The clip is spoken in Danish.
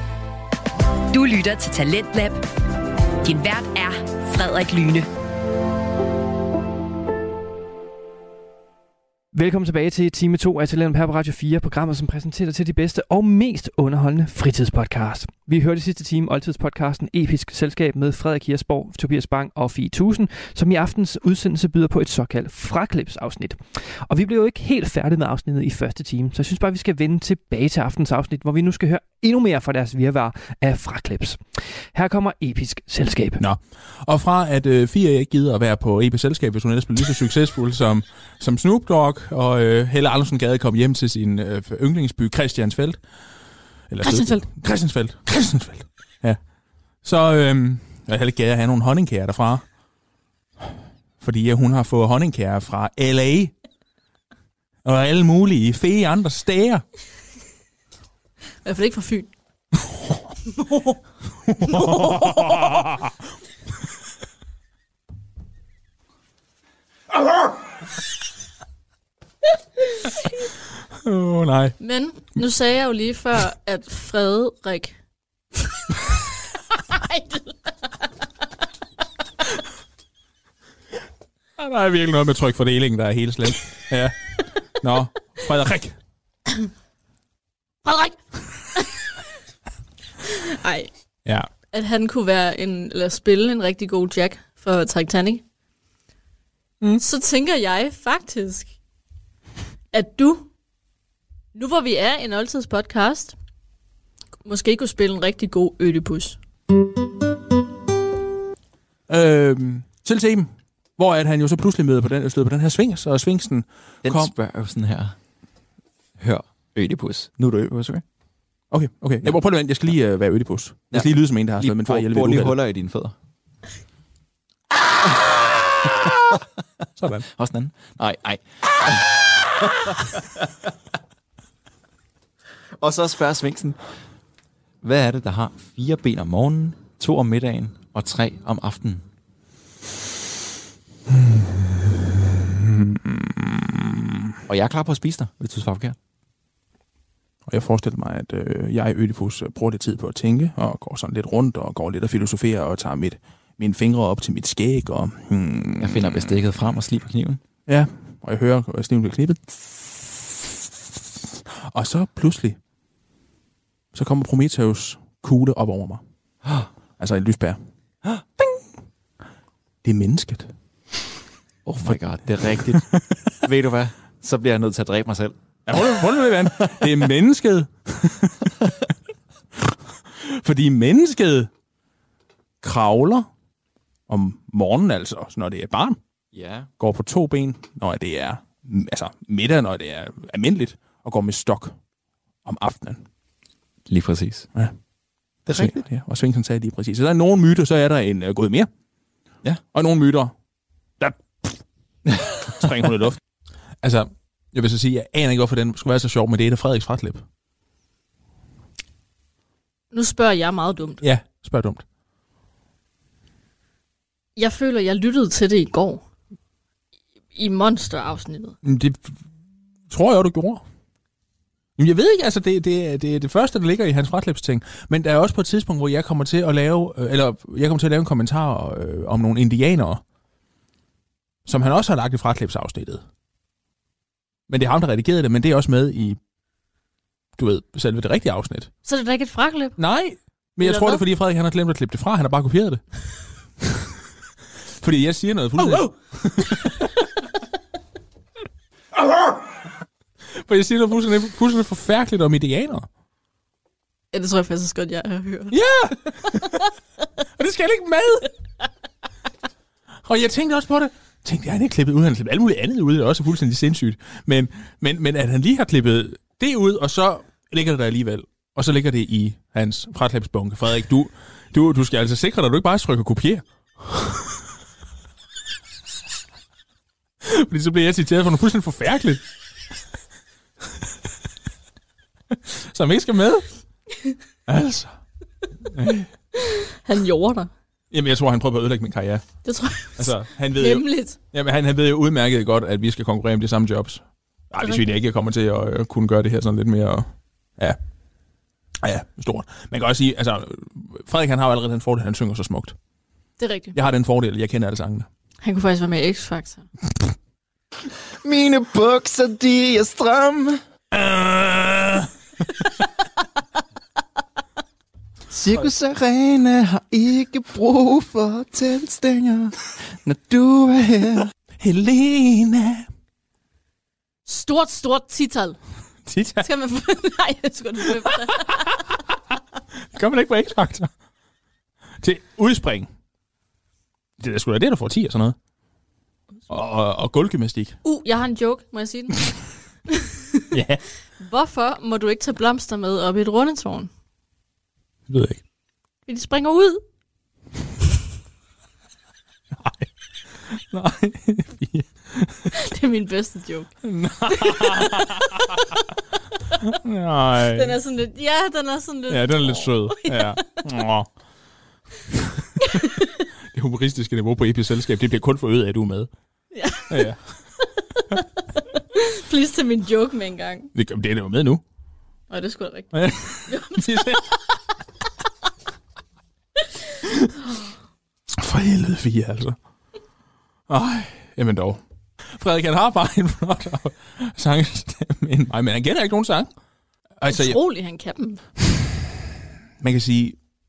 Du lytter til Talentlab. Din vært er Frederik Lyne. Velkommen tilbage til time 2 af Talent her på Radio 4, programmet som præsenterer til de bedste og mest underholdende fritidspodcast. Vi hørte i sidste time oldtidspodcasten Episk Selskab med Frederik Hirsborg, Tobias Bang og Fie Tusen, som i aftens udsendelse byder på et såkaldt fraklipsafsnit. Og vi blev jo ikke helt færdige med afsnittet i første time, så jeg synes bare, vi skal vende tilbage til aftens afsnit, hvor vi nu skal høre endnu mere fra deres virvar af fraklips. Her kommer Episk Selskab. Nå. Og fra at øh, Fia ikke gider at være på EP Selskab, hvis hun ellers blev lige så succesfuld som, som Snoop Dogg, og øh, Helle Andersen Gade kom hjem til sin øh, yndlingsby Christiansfeldt. Eller Christiansfeld. Christiansfeldt. Christiansfeldt. Ja. Så øh, jeg Helle Gade have nogle honningkager derfra. Fordi øh, hun har fået honningkager fra L.A. Og alle mulige fede andre steder. I hvert fald ikke fra Fyn. Åh oh, nej. Men nu sagde jeg jo lige før, at Frederik... Ej, det- Ja, Der er virkelig noget med trykfordelingen, der er helt slemt. Ja. Nå, Frederik. Frederik! Ej, Ja. at han kunne være en, eller spille en rigtig god Jack for Titanic, mm. så tænker jeg faktisk, at du, nu hvor vi er en oldtidspodcast, måske kunne spille en rigtig god Ødipus. Øhm, til Theben, hvor at han jo så pludselig møder på den, øh, støder på den her svings, og svingsen Den Kom. Kom. spørger jo sådan her. Hør, Ødipus. Nu er du Ødipus, okay? Okay, okay. Jeg, prøv lige, at vente. jeg skal lige øh, være ødipus. Jeg skal lige lyde som en, der har slået min far ihjel ved bor et lige uheld. huller i dine fødder. Sådan. Også den anden. Nej, nej. og så spørger Svingsen, hvad er det, der har fire ben om morgenen, to om middagen og tre om aftenen? Og jeg er klar på at spise dig, hvis du svarer forkert. Og jeg forestiller mig, at øh, jeg ødipus øh, bruger lidt tid på at tænke, og går sådan lidt rundt, og går lidt og filosoferer, og tager mit, mine fingre op til mit skæg, og, hmm, Jeg finder bestikket frem og sliber kniven. ja, og jeg hører, at sniven bliver knippet. Og så pludselig, så kommer Prometheus kugle op over mig. Altså en lyspære. Ding! Det er mennesket. Oh my god, det er rigtigt. Ved du hvad? Så bliver jeg nødt til at dræbe mig selv. Ja, hold, nu- hold nu lidt vand. Det er mennesket. Fordi mennesket kravler om morgenen, altså så når det er barn, Ja. går på to ben, når det er mm, altså middag, når det er almindeligt, og går med stok om aftenen. Lige præcis. Ja. Det er rigtigt. Ja, og Svingsen sagde lige præcis. Så der er nogle myter, så er der en uh, god mere. Ja. Og nogle myter, der springer hun i luft. Altså, jeg vil så sige, jeg aner ikke, hvorfor den skulle være så sjov, men det er da Frederiks fratlip. Nu spørger jeg meget dumt. Ja, spørg dumt. Jeg føler, jeg lyttede til det i går. I monster-afsnittet. Men Det tror jeg, du gjorde. Jamen, jeg ved ikke, altså det, det, det er det første, der ligger i hans fratlipsting. Men der er også på et tidspunkt, hvor jeg kommer til at lave, øh, eller jeg kommer til at lave en kommentar øh, om nogle indianere, som han også har lagt i fratlipsafsnittet. Men det er ham, der redigerede det, men det er også med i, du ved, selve det rigtige afsnit. Så er det da ikke et fraklip. Nej, men jeg Eller tror, det er, hvad? fordi Frederik han har glemt at klippe det fra. Han har bare kopieret det. fordi jeg siger noget fuldstændig... Oh, oh. For jeg siger noget fuldstændig, fuldstændig forfærdeligt om indianere. Ja, det tror jeg faktisk godt, jeg har hørt. Ja! og det skal jeg ikke med! Og jeg tænkte også på det. Tænkte jeg, han ikke klippet ud, han har klippet alt muligt andet ud, det er også fuldstændig sindssygt. Men, men, men at han lige har klippet det ud, og så ligger det der alligevel. Og så ligger det i hans fraklipsbunke. Frederik, du, du, du skal altså sikre dig, at du ikke bare trykker kopier. Fordi så bliver jeg citeret for noget fuldstændig forfærdeligt. Som ikke skal med. Altså. Han gjorde dig. Jamen, jeg tror, han prøver at ødelægge min karriere. Det tror jeg Altså, han ved jo, nemligt. jamen, han, han ved jo udmærket godt, at vi skal konkurrere om de samme jobs. Nej, hvis vi ikke jeg kommer til at øh, kunne gøre det her sådan lidt mere... Ja, ja, stort. Man kan også sige, altså, Frederik han har jo allerede den fordel, at han synger så smukt. Det er rigtigt. Jeg har den fordel, jeg kender alle sangene. Han kunne faktisk være med i X-Factor. Mine bukser, de er stramme. Øh, Cirkus Arena har ikke brug for tændstænger, når du er her. Helena. Stort, stort tital. Tita, Skal man... Nej, jeg skulle ikke løbe det. gør man ikke på X-Factor? Til udspring. Det er sgu da det, der får 10 og sådan noget. Og, og, og gulvgymnastik. Uh, jeg har en joke, må jeg sige den? Ja, Hvorfor må du ikke tage blomster med op i et rundetårn? det ved jeg ikke. Fordi de springer ud. Nej, Det er min bedste joke. nej. Den er sådan lidt... Ja, den er sådan lidt... Øh. Ja, den er lidt sød. Ja. Nå. det humoristiske niveau på Episk Selskab, det bliver kun forøget af, at du er med. Ja. ja. Please til min joke med en gang. Det, det er det jo med nu. Og det skulle da rigtigt. For helvede, fire altså. Ej, jamen dog. Frederik, han har bare en flot sangstemme end mig, men han kender ikke nogen sang. Altså, jeg, Utrolig, han kan dem. man kan sige,